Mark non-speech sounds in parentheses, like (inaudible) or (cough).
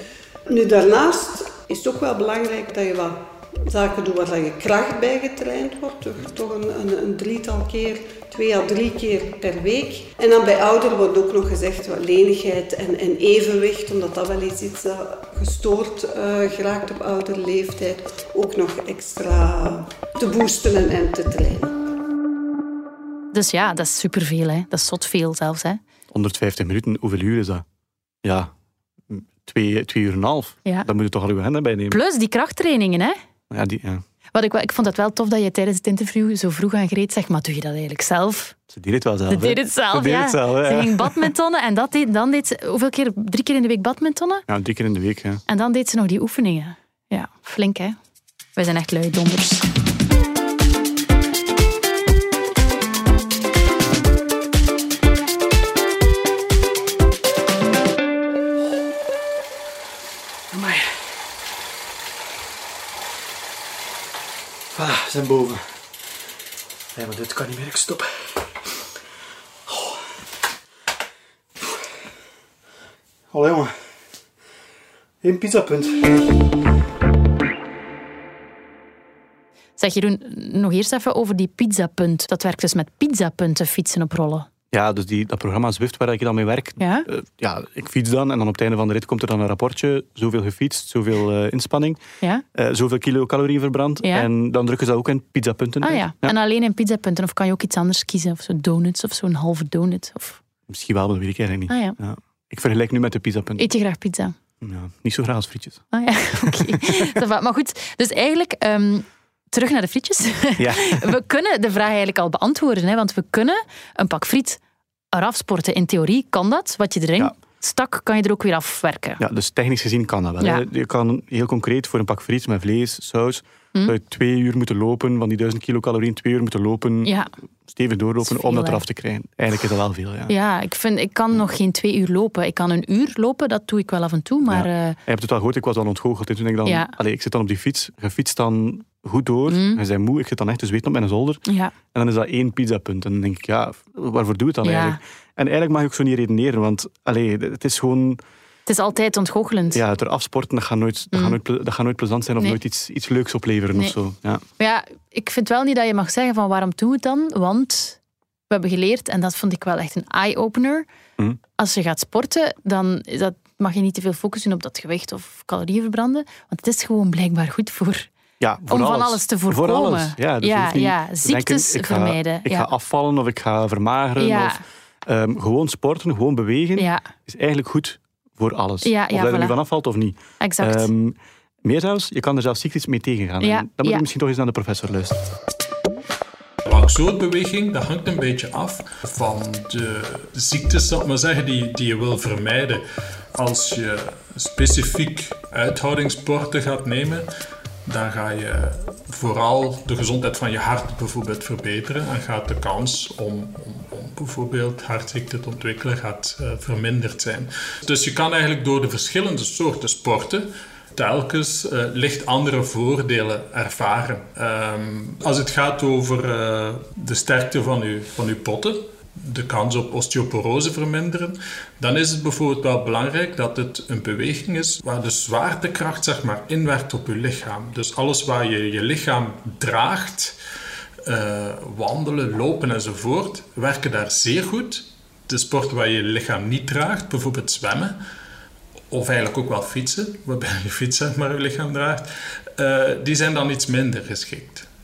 Nu, daarnaast is het ook wel belangrijk dat je wat zaken doet waar je kracht bij getraind wordt. Toch, een, een, een drietal keer, twee à drie keer per week. En dan bij ouder wordt ook nog gezegd wat lenigheid en, en evenwicht, omdat dat wel iets is dat gestoord eh, geraakt op oudere leeftijd, ook nog extra te boosten en, en te trainen. Dus ja, dat is superveel. Hè. Dat is zot veel zelfs. Hè. 150 minuten, hoeveel uur is dat? Ja, twee, twee uur en een half. Ja. Dan moet je toch al je handen bij nemen. Plus die krachttrainingen. Hè. Ja, die, ja. Wat ik, ik vond het wel tof dat je tijdens het interview zo vroeg aan Greet zegt, maar doe je dat eigenlijk zelf? Ze deed het wel zelf. Ze deed het zelf, Ze ja. het zelf, Ze ging badmintonnen en dat deed, dan deed ze... Hoeveel keer? Drie keer in de week badmintonnen? Ja, drie keer in de week. Ja. En dan deed ze nog die oefeningen. Ja, flink hè. Wij zijn echt lui donders. Zijn boven. Nee, maar dit kan niet meer. Ik stop. Oh. Allee, jongen. Eén pizzapunt. Zeg Jeroen, nog eerst even over die pizzapunt. Dat werkt dus met pizzapunten fietsen op rollen. Ja, dus die, dat programma Zwift waar ik dan mee werk. Ja? eh, ja, ik fiets dan en dan op het einde van de rit komt er dan een rapportje. Zoveel gefietst, zoveel eh, inspanning, Ja? eh, zoveel kilocalorieën verbrand. Ja. En dan drukken ze dat ook in pizzapunten. Ah ja. En alleen in pizzapunten. Of kan je ook iets anders kiezen? Of zo donuts of zo'n halve donut. Of... Misschien wel, maar dat weet ik eigenlijk niet. Ah ja. Ik vergelijk nu met de pizzapunten. Eet je graag pizza? Ja, niet zo graag als frietjes. Ah ja, (laughs) oké. (laughs) Maar goed, dus eigenlijk... ehm, terug naar de frietjes. (laughs) Ja. (laughs) We kunnen de vraag eigenlijk al beantwoorden, hè, want we kunnen een pak friet eraf sporten. In theorie kan dat. Wat je erin Ja. stak, kan je er ook weer afwerken. Ja, dus technisch gezien kan dat wel. Ja. Je kan heel concreet voor een pak friet met vlees, saus, Hm. zou je twee uur moeten lopen, van die duizend kilocalorieën, twee uur moeten lopen, Ja, stevig doorlopen veel, om dat eraf te krijgen. Eigenlijk is dat wel veel, ja. ja ik, vind, ik kan nog geen twee uur lopen. Ik kan een uur lopen, dat doe ik wel af en toe. Maar eh, Je hebt het al gehoord, ik was al ontgoocheld. En toen denk ik dan, Ja. allee, ik zit dan op die fiets, je fietst dan goed door, Mm. je bent moe, ik zit dan echt te zweten op mijn zolder. ja, En dan is dat één pizzapunt. En dan denk ik, ja, waarvoor doe je het dan Ja. eigenlijk? En eigenlijk mag je ook zo niet redeneren, want allee, het is gewoon... het is altijd ontgoochelend. Ja, het eraf sporten, dat gaat nooit, dat Mm. gaat nooit, ple- dat gaat nooit plezant zijn of Nee. nooit iets, iets leuks opleveren Nee. of zo. Ja. Maar ja, ik vind wel niet dat je mag zeggen van waarom doen we het dan? Want we hebben geleerd, en dat vond ik wel echt een eye-opener. Mhm. Als je gaat sporten, dan is dat, mag je niet te veel focussen op dat gewicht of calorieën verbranden. Want het is gewoon blijkbaar goed voor... Ja, voor Om van alles. te Voor voorkomen. alles. Ja, dus Ja, niet ziektes ik ga, vermijden, Ik ja. ga afvallen of ik ga vermageren. Ja. Of, ehm, gewoon sporten, gewoon bewegen Ja, is eigenlijk goed voor alles. Ja, of dat er nu van afvalt of niet. exact. Ehm, meer zelfs, je kan er zelfs ziektes mee tegengaan. Dan moet ja. je misschien toch eens naar de professor luisteren. Welk soort beweging, dat hangt een beetje af van de ziektes, zal ik maar zeggen, die, die je wil vermijden. Als je specifiek uithoudingssporten gaat nemen, dan ga je vooral de gezondheid van je hart bijvoorbeeld verbeteren en gaat de kans om, om, om bijvoorbeeld hartziekte te ontwikkelen gaat, eh, verminderd zijn. Dus je kan eigenlijk door de verschillende soorten sporten telkens eh, licht andere voordelen ervaren. Ehm, als het gaat over eh, de sterkte van uw, van uw potten, de kans op osteoporose verminderen, dan is het bijvoorbeeld wel belangrijk dat het een beweging is waar de zwaartekracht zeg maar, inwerkt op uw lichaam. Dus alles waar je je lichaam draagt, eh, wandelen, lopen enzovoort, werken daar zeer goed. De sporten waar je je lichaam niet draagt, bijvoorbeeld zwemmen, of eigenlijk ook wel fietsen, waarbij je fietsen maar je lichaam draagt, eh, die zijn dan iets minder geschikt.